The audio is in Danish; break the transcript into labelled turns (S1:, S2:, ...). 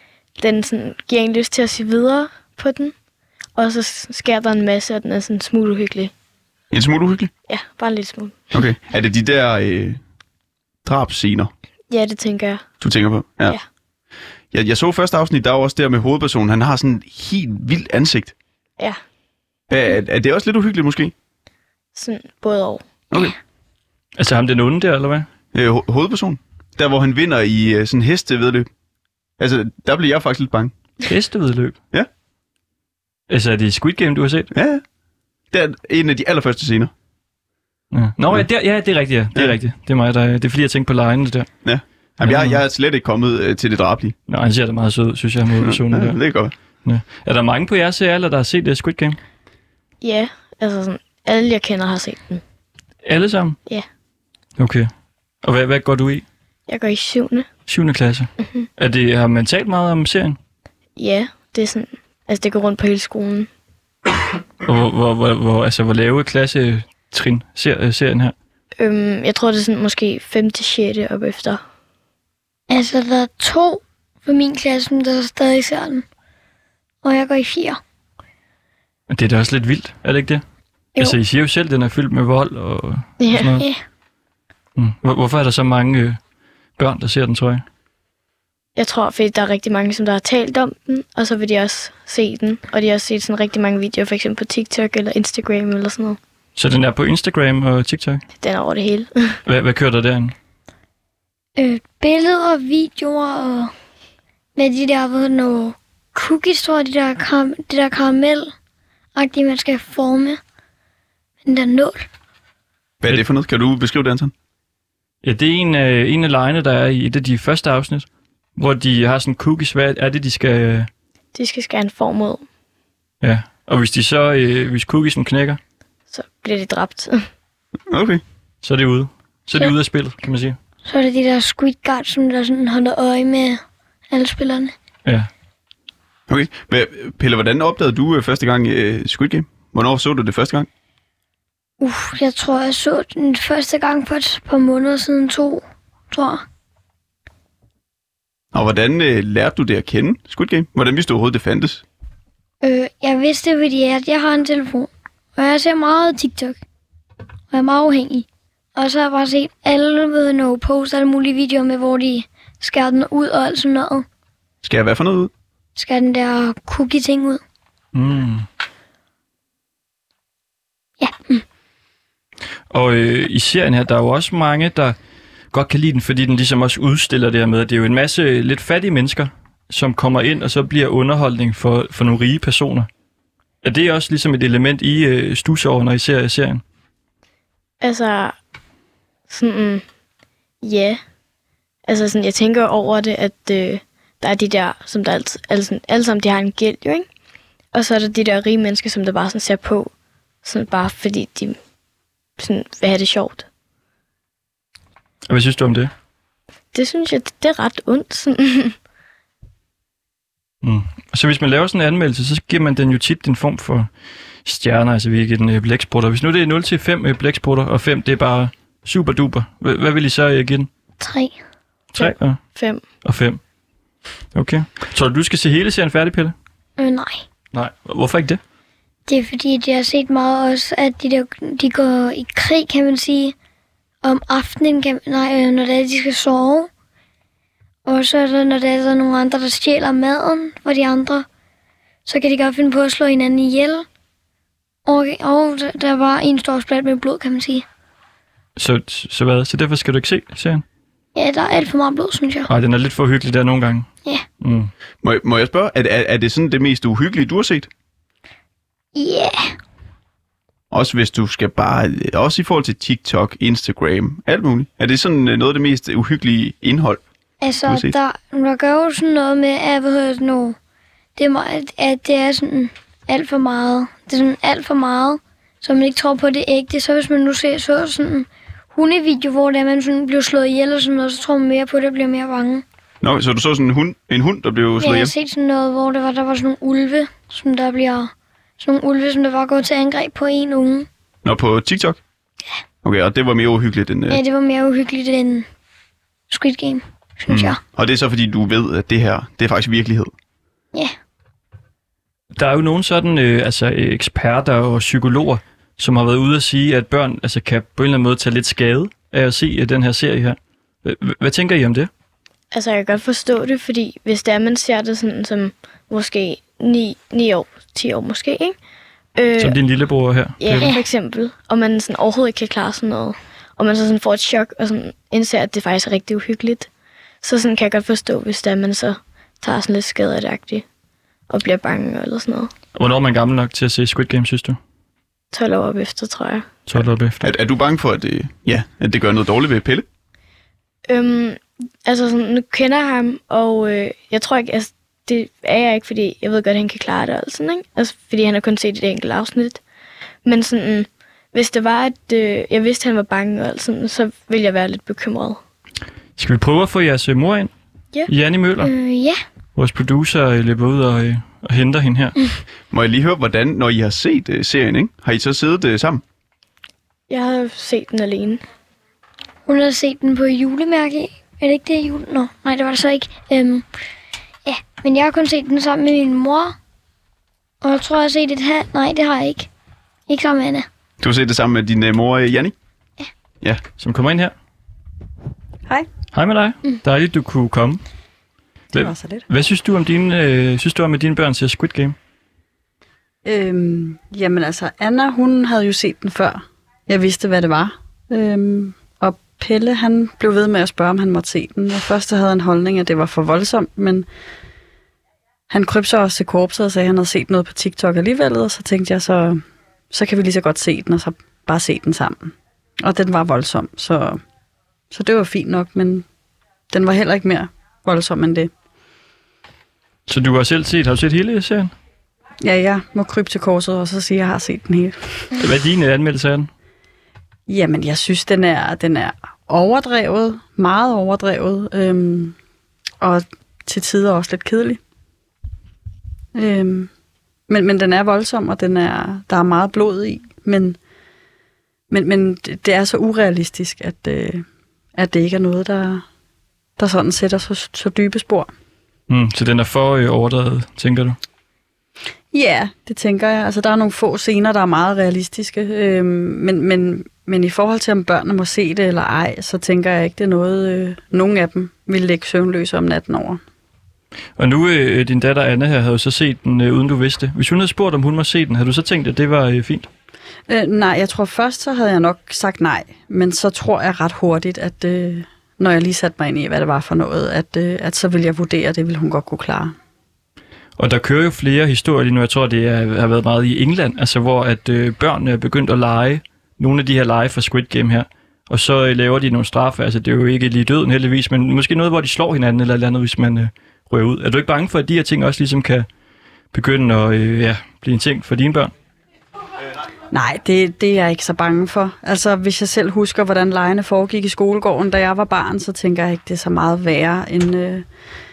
S1: den sådan, giver en lyst til at se videre på den. Og så sker der en masse, og den er sådan smule uhyggelig.
S2: En smule uhyggelig?
S1: Ja, bare en lille smule.
S2: Okay. Er det de der øh, drabscener,
S1: Ja, det tænker jeg.
S2: du tænker på?
S1: Ja.
S2: Jeg, jeg så første afsnit, der var også der med hovedpersonen. Han har sådan et helt vildt ansigt.
S1: Ja,
S2: Er, er, det også lidt uhyggeligt måske?
S1: sådan både og.
S2: Okay.
S3: Altså ham den onde der, eller hvad?
S2: Øh, ho- hovedpersonen? Der, hvor han vinder i øh, sådan hestevedløb. Altså, der blev jeg faktisk lidt bange.
S3: Hestevedløb?
S2: Ja.
S3: Altså er det Squid Game, du har set?
S2: Ja, ja. Det er en af de allerførste scener.
S3: Ja. Nå, ja, der, ja, det er rigtigt, ja. Det er
S2: Ja.
S3: rigtigt. Det er mig, der... Det er fordi, jeg tænkte på lejene der.
S2: Ja. Jamen, jeg, jeg er slet ikke kommet øh, til det drablige.
S3: Nå, han ser da meget sød, synes jeg, hovedpersonen
S2: Ja,
S3: der.
S2: det er godt.
S3: Ja. Er der mange på jeres alder, der har set det Squid Game?
S1: Ja, altså sådan, alle jeg kender har set den.
S3: Alle sammen?
S1: Ja.
S3: Okay. Og hvad, hvad går du i?
S1: Jeg går i syvende.
S3: 7. klasse. Mm-hmm. Er det, har man talt meget om serien?
S1: Ja, det er sådan, altså det går rundt på hele skolen.
S3: Og hvor, hvor, hvor, hvor, altså, hvor lave klasse trin ser øh, serien her?
S1: Øhm, jeg tror, det er sådan måske 5. til 6. op efter.
S4: Altså, der er to fra min klasse, der stadig ser den. Og jeg går i fire.
S3: Men det er da også lidt vildt, er det ikke det?
S1: Jo.
S3: Altså, I siger jo selv, at den er fyldt med vold og
S1: Ja.
S3: sådan noget.
S4: Ja.
S3: Mm. Hvor, hvorfor er der så mange øh, børn, der ser den, tror jeg?
S1: Jeg tror, fordi der er rigtig mange, som der har talt om den, og så vil de også se den. Og de har også set sådan rigtig mange videoer, for eksempel på TikTok eller Instagram eller sådan noget.
S3: Så den er på Instagram og TikTok?
S1: Den er over det hele.
S3: Hvad, hvad kører der derinde?
S4: Øh, billeder, videoer og med de der, ved noget cookies, tror jeg, de der, karam, det der karamel agtige man skal forme. Den der nål.
S2: Hvad er det for noget? Kan du beskrive det, Anton?
S3: Ja, det er en af, en af lejene, der er i et af de første afsnit, hvor de har sådan cookies. Hvad er det, de skal... øh,
S1: De skal skære en form ud,
S3: Ja, og hvis de så, øh, hvis cookiesen knækker,
S1: så bliver de dræbt.
S2: Okay.
S3: så er det ude. Så er de
S4: Ja.
S3: ude af spillet, kan man sige.
S4: Så er det de der squid guards, som der sådan holder øje med alle spillerne.
S3: Ja.
S2: Okay. Men, Pelle, hvordan opdagede du øh, første gang øh, Squid Game? Hvornår så du det første gang?
S4: Uff, jeg tror, jeg så den første gang for et par måneder siden to, tror jeg.
S2: Og hvordan øh, lærte du det at kende, Squid Game? Hvordan vidste du overhovedet, det fandtes?
S4: Øh, jeg vidste, fordi at jeg har en telefon, og jeg ser meget TikTok, og jeg er meget afhængig. Og så har jeg bare set alle ved no post alle mulige videoer med, hvor de skærer den ud og alt sådan noget.
S2: Jeg hvad for noget ud?
S4: Skærer den der cookie-ting ud.
S3: Mm.
S4: Ja.
S3: Og øh, i serien her, der er jo også mange, der godt kan lide den, fordi den ligesom også udstiller det her med, at det er jo en masse lidt fattige mennesker, som kommer ind, og så bliver underholdning for, for nogle rige personer. Er det også ligesom et element i øh, stusår, når I ser serien?
S1: Altså, sådan, ja. Altså sådan, jeg tænker over det, at øh, der er de der, som der altid, alle, sådan, alle sammen, de har en gæld, jo, ikke? Og så er der de der rige mennesker, som der bare sådan ser på, sådan bare fordi de sådan, vil have det sjovt.
S3: Og hvad synes du om det?
S1: Det synes jeg, det, er ret ondt. Sådan.
S3: Mm. Så hvis man laver sådan en anmeldelse, så giver man den jo tit en form for stjerner, altså vi giver den øh, blæksprutter. Hvis nu det er 0 til 5 øh, blæksprutter, og 5 det er bare super duper, hvad, vil I så øh, give den?
S4: Tre.
S3: 3 og,
S1: Fem.
S3: og 5. Okay. Så du skal se hele serien færdig, Pelle?
S4: Øh, nej.
S3: Nej. Hvorfor ikke det?
S4: Det er fordi, jeg har set meget også, at de, der, de går i krig, kan man sige, om aftenen, kan, nej, øh, når det er, de skal sove. Og så er der, når der er, der er nogle andre, der stjæler maden for de andre, så kan de godt finde på at slå hinanden ihjel. Og, og der- der var en stor splat med blod, kan man sige.
S3: Så, så hvad? Så derfor skal du ikke se serien?
S4: Ja, der er alt for meget blod, synes jeg.
S3: Nej, den er lidt for hyggelig der nogle gange.
S4: Ja.
S3: Mm.
S2: Må, jeg- må jeg spørge, er, er, er det sådan det mest uhyggelige, du har set?
S4: Ja, yeah.
S2: Også hvis du skal bare... Også i forhold til TikTok, Instagram, alt muligt. Er det sådan øh, noget af det mest uhyggelige indhold?
S4: altså, der, der gør jo sådan noget med, at, hvad hedder det nu, det er, meget- at det er sådan alt for meget. Det er sådan alt for meget, så man ikke tror på det er ægte. Så hvis man nu ser så sådan hundevideo, hvor det er, man sådan bliver slået ihjel og sådan noget, så tror man mere på det og bliver mere bange.
S2: Nå, så du så sådan en hund, en hund der blev
S4: Jeg
S2: slået
S4: har
S2: hjem?
S4: set sådan noget, hvor der var, der var sådan nogle ulve, som der bliver... Sådan nogle ulve, som der var gået til angreb på en unge.
S2: Nå, på TikTok? Okay, og det var mere uhyggeligt end... øh,
S4: Ja, det var mere uhyggeligt end Squid Game, synes mm. jeg.
S2: Og det er så fordi, du ved, at det her, det er faktisk virkelighed.
S4: Ja.
S3: Der er jo nogle sådan øh, altså, eksperter og psykologer, som har været ude at sige, at børn altså, kan på en eller anden måde tage lidt skade af at se øh, den her serie her. Hvad tænker I om det?
S1: Altså, jeg kan godt forstå det, fordi hvis det er, man ser det sådan som måske 9, 9 år, 10 år måske, ikke? Øh,
S3: Som din lillebror her.
S1: Ja,
S3: Pelle?
S1: for eksempel. Og man sådan overhovedet ikke kan klare sådan noget. Og man så sådan får et chok, og sådan indser, at det faktisk er rigtig uhyggeligt. Så sådan kan jeg godt forstå, hvis det er, man så tager sådan lidt skadeagtigt og bliver bange eller sådan noget.
S3: Hvornår er man gammel nok til at se Squid Game, synes du?
S1: 12 år op efter, tror jeg.
S3: 12 år efter.
S2: Er, er du bange for, at det, ja, at det gør noget dårligt ved Pelle?
S1: Øhm, altså sådan, nu kender jeg ham, og øh, jeg tror ikke, altså, det er jeg ikke, fordi jeg ved godt, at han kan klare det og sådan, ikke? Altså, fordi han har kun set et enkelt afsnit. Men sådan, hvis det var, at øh, jeg vidste, at han var bange og alt sådan, så ville jeg være lidt bekymret.
S3: Skal vi prøve at få jeres øh, mor ind?
S1: Ja.
S3: Janni Møller,
S4: Øh, ja.
S3: vores producer, øh, løber ud og, øh, og henter hende her.
S2: Må jeg lige høre, hvordan, når I har set uh, serien, ikke? har I så siddet uh, sammen?
S1: Jeg har set den alene.
S4: Hun har set den på julemærke. Er det ikke det jul? Nå, nej, det var det så ikke. Øhm, ja, men jeg har kun set den sammen med min mor. Og jeg tror, jeg har set et halvt. Nej, det har jeg ikke. Ikke sammen med Anna.
S2: Du har set det sammen med din uh, mor, uh, Janni?
S3: Som kommer ind her.
S5: Hej.
S3: Hej med dig. Mm. Dejligt, du kunne komme.
S5: Det
S3: Hvad,
S5: var så lidt.
S3: hvad synes du om dine, øh, synes du om, at dine børn ser Squid Game?
S5: Øhm, jamen altså, Anna, hun havde jo set den før. Jeg vidste, hvad det var. Øhm, og Pelle, han blev ved med at spørge, om han måtte se den. Og først så havde han en holdning, at det var for voldsomt, men han kryb så også til korpset og sagde, at han havde set noget på TikTok alligevel, og så tænkte jeg, så, så kan vi lige så godt se den, og så bare se den sammen. Og den var voldsom, så, så det var fint nok, men den var heller ikke mere voldsom end det.
S3: Så du har selv set, har du set hele serien?
S5: Ja, jeg må krybe til korset og så sige, at jeg har set den hele.
S3: Hvad er din øh, anmeldelse af den?
S5: Jamen, jeg synes, den er, den er overdrevet, meget overdrevet, øhm, og til tider også lidt kedelig. Øhm, men, men den er voldsom, og den er, der er meget blod i, men, men, men det det er så urealistisk, at, øh, at det ikke er noget, der, der sådan sætter så, så dybe spor.
S3: Mm, så den er for øh, overdrevet, tænker du?
S5: Ja, det tænker jeg. Altså, der er nogle få scener, der er meget realistiske, øhm, men, men, men i forhold til, om børnene må se det eller ej, så tænker jeg ikke, det er noget, øh, nogen af dem vil lægge søvnløse om natten over.
S3: Og nu, øh, din datter Anna her, havde jo så set den, øh, uden du vidste. Hvis hun havde spurgt, om hun må se den, havde du så tænkt, at det var øh, fint?
S5: Øh, nej, jeg tror først, så havde jeg nok sagt nej, men så tror jeg ret hurtigt, at øh, når jeg lige satte mig ind i, hvad det var for noget, at, øh, at så ville jeg vurdere, at det ville hun godt kunne klare.
S3: Og der kører jo flere historier lige nu. Jeg tror, det er, har været meget i England, altså hvor at øh, børnene er begyndt at lege nogle af de her lege fra Squid Game her. Og så øh, laver de nogle straffe. Altså, det er jo ikke lige døden heldigvis, men måske noget, hvor de slår hinanden eller eller andet, hvis man øh, rører ud. Er du ikke bange for, at de her ting også ligesom kan begynde at øh, ja, blive en ting for dine børn?
S5: Nej, det, det er jeg ikke så bange for. Altså, hvis jeg selv husker, hvordan lejene foregik i skolegården, da jeg var barn, så tænker jeg ikke, det er så meget værre end, øh,